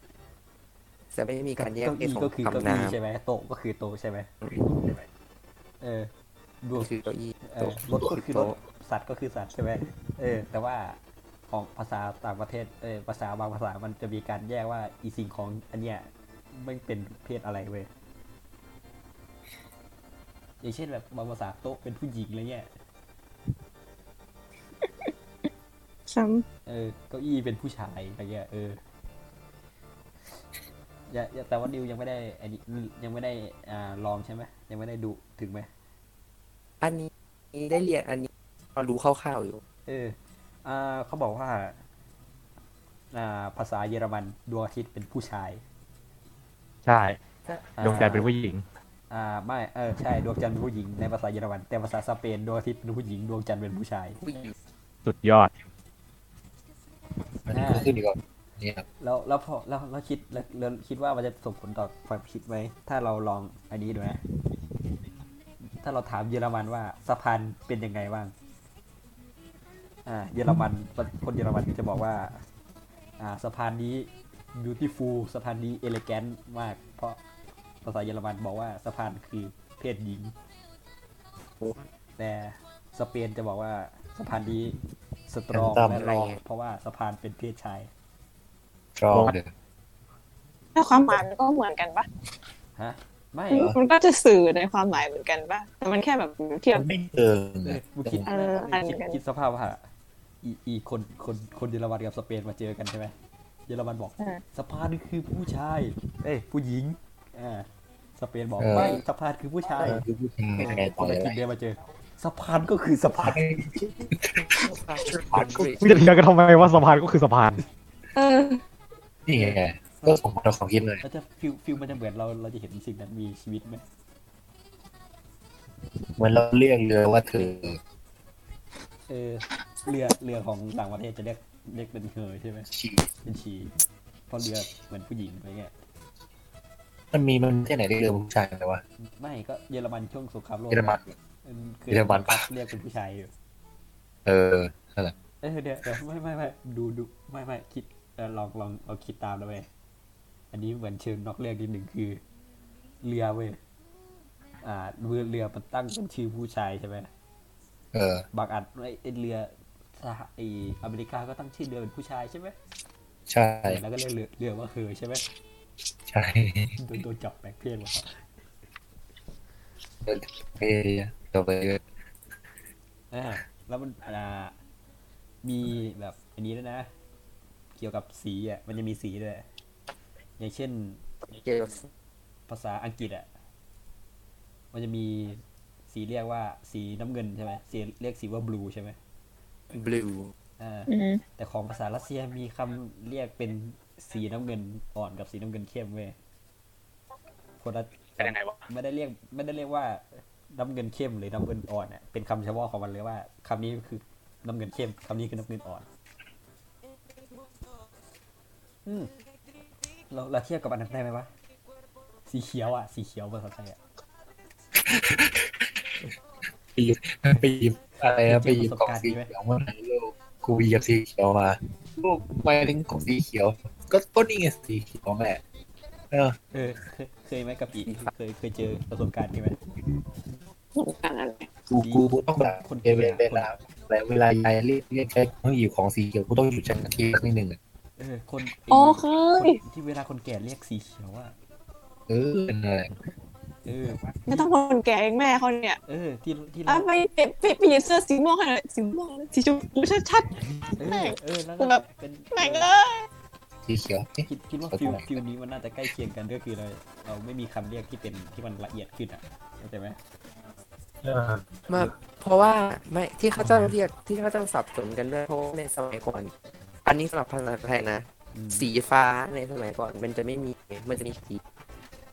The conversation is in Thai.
จะไม่มีการแยก เก้า เพศ อี้ ขอ ก็ ง คือเก้า คำนา อี้ ม ใช่ไหมโต๊ะก็คือโต๊ะใช่ไหมเออดวง คือเก้าอี้ เออรโต๊ะถก็คือรถสัตว์ก็คือสัตว์ใช่ไหมเออ แต่ว่าของภาษาต่างประเทศเออภาษาบางภาษามันจะมีการแยกว่าอีสิ่งของอันเนี้ยไม่เป็นเพศอะไรเว้ยอย่างเช่นแบบบางภาษาโต๊ะเป็นผู้หญิงอะไรเงี้ย ซ้ เออเก้าอี้เป็นผู้ชายอะไรเงี้ยเอออย่าอย่าแต่ว่าดิวยังไม่ได้อันนี้ยังไม่ได้อ่าลองใช่ไหมยังไม่ได้ดูถึงไหม อันนี้ได้เรียนอันนี้พอรู้คร่าวๆอยู่ เอออ่าเขาบอกว่า อ่าภาษาเยอรมันดวงอาทิตย์เป็นผู้ชาย ใช่ อ่า ดวงจันทร์เป็นผู้หญิง อ่าไม่เออใช่ดวงจันทร์เป็นผู้หญิงในภาษาเยอรมัน แต่ภาษาสเปนดวงอาทิตย์เป็นผู้หญิงดวงจันทร์เป็นผู้ชาย ผู้หญิง สุดยอด อันนี้ก็ขึ้นอยู่กับนี่ครับ แล้วแล้วพอแล้วเราคิดแล้วแล้วคิดว่ามันจะส่งผลต่อความคิดไหมถ้าเราลองอันนี้ดูนะ ถ้าเราถามเยอรมันว่าสะพานเป็นยังไงบ้าง อ่า เยอรมันคนเยอรมันจะบอกว่า อ่าสะพานนี้ beautiful สะพานนี้ elegant มาก เพราะภาษาเยอรมันบอกว่าสะพานคือเพศหญิง แต่สเปนจะบอกว่าสะพานนี้ strong และ long เพราะว่าสะพานเป็นเพศชาย strong ถ้าความหมายมันก็เหมือนกันปะ ฮะ ไม่ มันก็จะสื่อในความหมายเหมือนกันปะแต่มันแค่แบบเทียบ มันไม่เกิน เออ นะ มึงคิด เอออันนี้ คิด กัน คิดสภาพว่าอีอีคนคนคนเยอรมันกับสเปนมาเจอกันใช่ไหมเยอรมันบอก เออ สะพานนี่คือผู้ชาย เอ้ยผู้หญิงอ่าสเปนบอก เออ ไม่สะพานคือผู้ชาย คือผู้ชายยังไง ค ต่อน เล ละ ย ทีเดียวมาเจอสะพานก็ คือสะพาน มึงจะเถียงกันทำไมว่าสะพานก็คือสะพาน เออ นี่ไงก็ส่งผลต่อความคิดเลย แล้วจะฟิลฟิลมันจะเหมือนเราเราจะเห็นสิ่งนั้นมีชีวิตไหม เหมือนเราเรียกเรือว่าเธอ เออเรือเรือของต่างประเทศจะเรียกเรียกเป็นเฮอใช่ไหม ชี เป็นชีเพราะเรือเหมือนผู้หญิงอะไรเงี้ย มันมีมันที่ไหนได้เรือผู้ชายแต่ว่า ไม่ก็เยอรมันช่วงสงครามโลก เยอรมัน คย เยอรมันปะ เรียกเป็นผู้ชายอยู่ เออนั่นแหละ เอ้ยเดี๋ยวเดี๋ยวไม่ไม่ไม่ดูดูไม่ไม่คิดเอ่อลองลองลองคิดตามนะเว้ยอันนี้เหมือนเชิงนอกเรื่องนิดหนึ่งคือ เรือเว้ยอ่าเรือเรือมันตั้งเป็นชื่อผู้ชายใช่ไหม เออบ างอันไอ้ไอ้เรือสหไออเมริกาก็ตั้งชื่อเรือเป็นผู้ชายใช่ไหม ใช่ แล้วก็เรียกเรือเรือว่าเฮอใช่ไหม ใช่ โดนโดนจับแบกเพศว่ะ เออเฮ้ยจบเลย อ่าแล้วมันอ่ามีแบบอันนี้ด้วยนะ เกี่ยวกับสีอ่ะมันจะมีสีด้วยอย่างเช่น เกี่ยวกับ ภาษาอังกฤษอ่ะ มันจะมีสีเรียกว่าสีน้ำเงินใช่ไหมสีเรียกสีว่าบลูใช่ไหม บลู อ่า อืม แต่ของภาษารัสเซียมีคำเรียกเป็นสีน้ำเงินอ่อนกับสีน้ำเงินเข้มเว้ยคนละไม่ได้เรียกไม่ได้เรียกว่าน้ำเงินเข้มหรือน้ำเงินอ่อนอ่ะ เป็นคำเฉพาะของมันเลยว่าคำนี้คือน้ำเงินเข้มคำนี้คือน้ำเงินอ่อน อืมเราเราเทียบกับอันนั้นได้ไหมวะ สีเขียวอ่ะ สีเขียวภาษาไทยอ่ะ ไปหยิบไปหยิบอะไรนะไปหยิบกล่องสีเขียวมาไหนโลกกูไปหยิบสีเขียวมาโลกไปถึงกล่องสีเขียว ก็ก็นี่ไงสีเขียวแม่เออ เออเคยเคยไหมกับปีเคยเคยเจอประสบการณ์นี้ไหม สงการอะไร กูกูกูต้องแบบ คนเก เว เร ลา อะ เวลาแต่เวลายายเรียกเรียกใช้ต้องหยิบของสีเขียวกูต้องหยุดจังนาทีนิดหนึ่งอะ เออคน อ๋อเค คน ย ที่เวลาคนแก่เรียกสีเขียวอ่ะ เออนั่นแหละ เออ ไม่ต้องคนแก่เองแม่เขาเนี่ย เออที่ที่เรา อ่ะไปไปไปเปลี่ยนเสื้อสีม่วงให้หน่อยสีม่วงสีชมพูชัด เออเออแล้ว กูแบบ เป็น ๆแม่งเอ้ย สีเขียวเอ๊ะ คิดคิดว่าฟิล เข้าใจ ฟิลนี้มันน่าจะใกล้เคียงกันก็คือเราเราไม่มีคำเรียกที่เป็นที่มันละเอียดขึ้นอ่ะเข้าใจไหม มาเพราะว่าไม่ที่เขาจะเรียกที่เขาจะสับสนกันด้วยเพราะว่าในสมัยก่อน อันนี้สำหรับภาษาไทยนะ อืม สีฟ้าในสมัยก่อนมันจะไม่มีมันจะมีสี